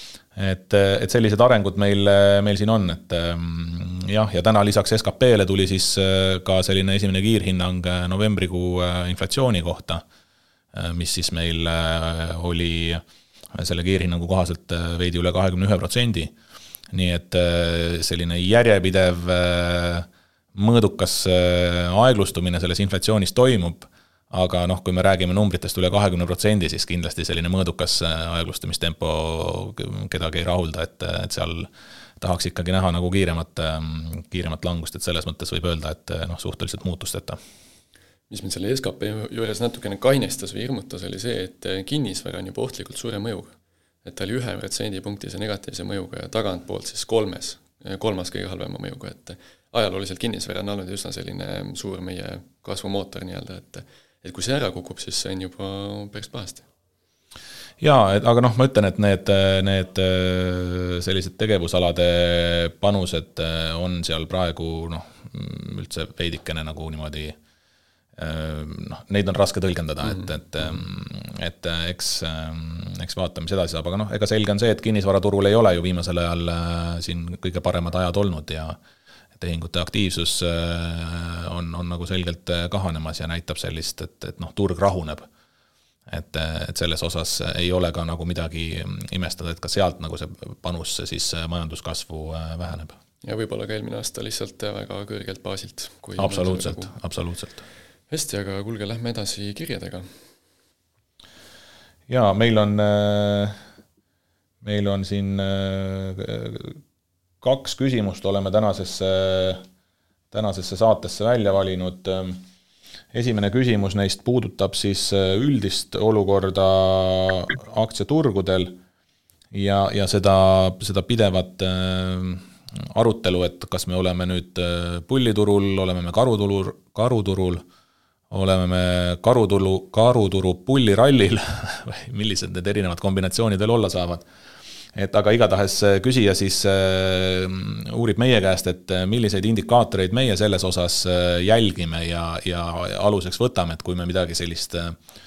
et, et sellised arengud meil, meil siin on, et jah, ja täna lisaks SKP-le tuli siis ka selline esimene kiirhinnang novembrikuu inflatsiooni kohta, mis siis meil oli selle kiirhinnangu kohaselt äh, veidi üle kahekümne ühe protsendi. nii et äh, selline järjepidev äh, mõõdukas aeglustumine selles inflatsioonis toimub, aga noh, kui me räägime numbritest üle kahekümne protsendi, siis kindlasti selline mõõdukas aeglustumistempo kedagi ei rahulda, et, et seal tahaks ikkagi näha nagu kiiremat, kiiremat langust, et selles mõttes võib öelda, et noh, suhteliselt muutusteta mis mind selle skp juures natukene kainestas või hirmutas, oli see, et kinnisvara on juba ohtlikult suure mõjuga. et ta oli ühe protsendipunktise negatiivse mõjuga ja tagantpoolt siis kolmes, kolmas kõige halvema mõjuga, et ajalooliselt kinnisvara on olnud üsna selline suur meie kasvumootor nii-öelda, et et kui see ära kukub, siis see on juba päris pahasti jaa, et aga noh, ma ütlen, et need, need sellised tegevusalade panused on seal praegu noh, üldse veidikene nagu niimoodi noh, neid on raske tõlgendada mm, -hmm. et, et, ehm, et eks, ehm, eks vaatame, mis edasi saab, aga noh, ega selge on see, et kinnisvaraturul ei ole ju viimasel ajal äh, siin kõige paremad ajad olnud ja tehingute aktiivsus äh, on, on nagu selgelt äh, kahanemas ja näitab sellist, et, et noh, turg rahuneb. et, et selles osas ei ole ka nagu midagi imestada, et ka sealt nagu see panus siis majanduskasvu väheneb. ja võib-olla ka eelmine aasta lihtsalt väga kõrgelt baasilt. absoluutselt, nagu absoluutselt hästi, aga kuulge, lähme edasi kirjadega. jaa, meil on, äh, meil on siin äh, kaks küsimust oleme tänasesse, tänasesse saatesse välja valinud. esimene küsimus neist puudutab siis äh, üldist olukorda aktsiaturgudel ja, ja seda, seda pidevat arutelu, et kas me oleme nüüd pulliturul, oleme me karuturul, karuturul oleme me karutulu, karuturu pullirallil või millised need erinevad kombinatsioonid veel olla saavad. et aga igatahes äh, küsija siis äh, uurib meie käest, et äh, milliseid indikaatoreid meie selles osas jälgime ja, ja aluseks võtame, et kui me midagi sellist